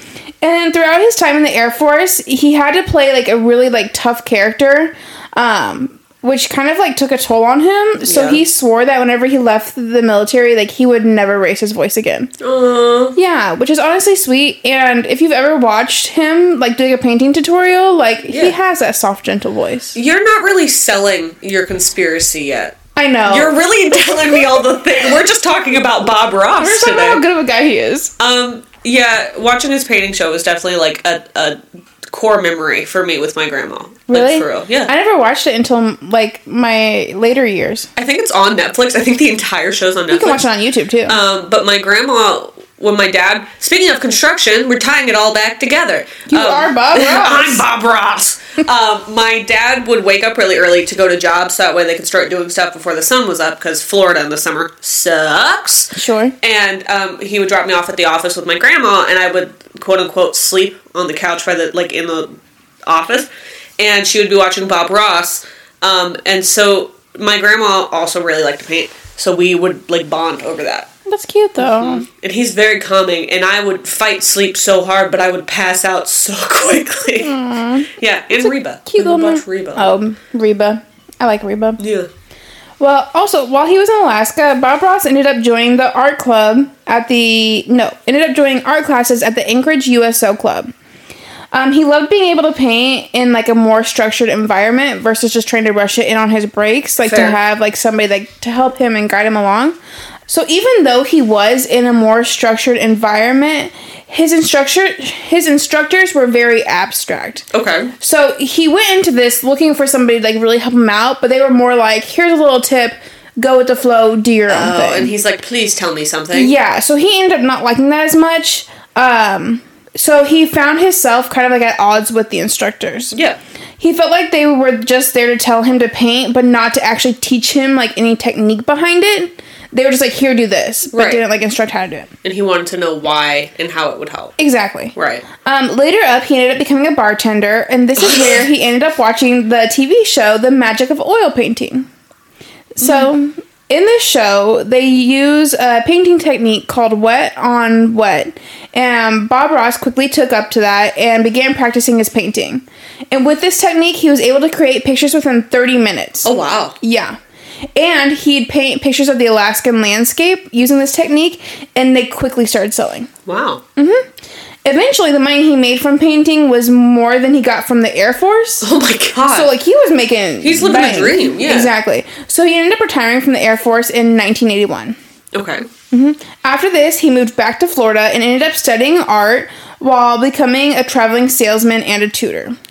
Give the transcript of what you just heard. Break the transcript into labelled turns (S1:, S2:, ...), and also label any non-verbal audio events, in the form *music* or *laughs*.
S1: And throughout his time in the Air Force, he had to play like a really like tough character. Um which kind of like took a toll on him. So
S2: Yeah.
S1: he swore that whenever he left the military, like he would never raise his voice again.
S2: Aw.
S1: Yeah, which is honestly sweet. And if you've ever watched him like doing a painting tutorial, like
S2: Yeah.
S1: he has that soft, gentle voice.
S2: You're not really selling your conspiracy yet.
S1: I know.
S2: You're really *laughs* telling me all the things. We're just talking about Bob Ross
S1: We're talking
S2: today.
S1: about how good of a guy he is.
S2: Um, yeah, watching his painting show was definitely like a, a core memory for me with my grandma.
S1: Really?
S2: Like, for real. Yeah.
S1: I never watched it until like my later years.
S2: I think it's on Netflix. I think the entire show's on Netflix.
S1: You can watch it on YouTube too.
S2: Um, but my grandma, when my dad, speaking of construction, we're tying it all back together.
S1: You
S2: Um,
S1: are Bob
S2: *laughs*
S1: Ross.
S2: I'm Bob Ross. um, my dad would wake up really early to go to jobs so that way they could start doing stuff before the sun was up because Florida in the summer sucks.
S1: Sure.
S2: And um, he would drop me off at the office with my grandma, and I would quote unquote sleep on the couch by the like in the office, and she would be watching Bob Ross. Um, and so my grandma also really liked to paint, so we would like bond over that.
S1: That's cute though.
S2: And he's very calming, and I would fight sleep so hard, but I would pass out so *laughs* quickly. Yeah, and Reba.
S1: Cute
S2: we would
S1: little
S2: watch
S1: mom-
S2: Reba.
S1: Oh, Reba. I like Reba.
S2: Yeah.
S1: Well, also while he was in Alaska, Bob Ross ended up joining the art club at the no, ended up joining art classes at the Anchorage USO Club. Um, he loved being able to paint in like a more structured environment versus just trying to rush it in on his breaks, like
S2: Fair.
S1: to have like somebody like to help him and guide him along. So even though he was in a more structured environment, his instructor his instructors were very abstract.
S2: Okay.
S1: So he went into this looking for somebody to like really help him out, but they were more like, here's a little tip, go with the flow, do your own
S2: Oh,
S1: thing.
S2: and he's like, please tell me something.
S1: yeah, so he ended up not liking that as much. Um so he found himself kind of like at odds with the instructors.
S2: Yeah.
S1: He felt like they were just there to tell him to paint, but not to actually teach him like any technique behind it. They were just like, here, do this, but
S2: Right.
S1: didn't like instruct how to do it.
S2: And he wanted to know why and how it would help.
S1: Exactly.
S2: Right.
S1: Um, later up, he ended up becoming a bartender, and this is where he ended up watching the TV show The Magic of Oil Painting. So, in this show, they use a painting technique called wet on wet, and Bob Ross quickly took up to that and began practicing his painting. And with this technique, he was able to create pictures within 30 minutes.
S2: Oh, wow.
S1: Yeah. And he'd paint pictures of the Alaskan landscape using this technique, and they quickly started selling.
S2: Wow.
S1: Mm-hmm. Eventually, the money he made from painting was more than he got from the Air Force.
S2: Oh, my God.
S1: So, like, he was making.
S2: He's living a
S1: bank.
S2: dream, yeah.
S1: Exactly. So, he ended up retiring from the Air Force in 1981.
S2: okay.
S1: After this, he moved back to Florida and ended up studying art while becoming a traveling salesman and a tutor.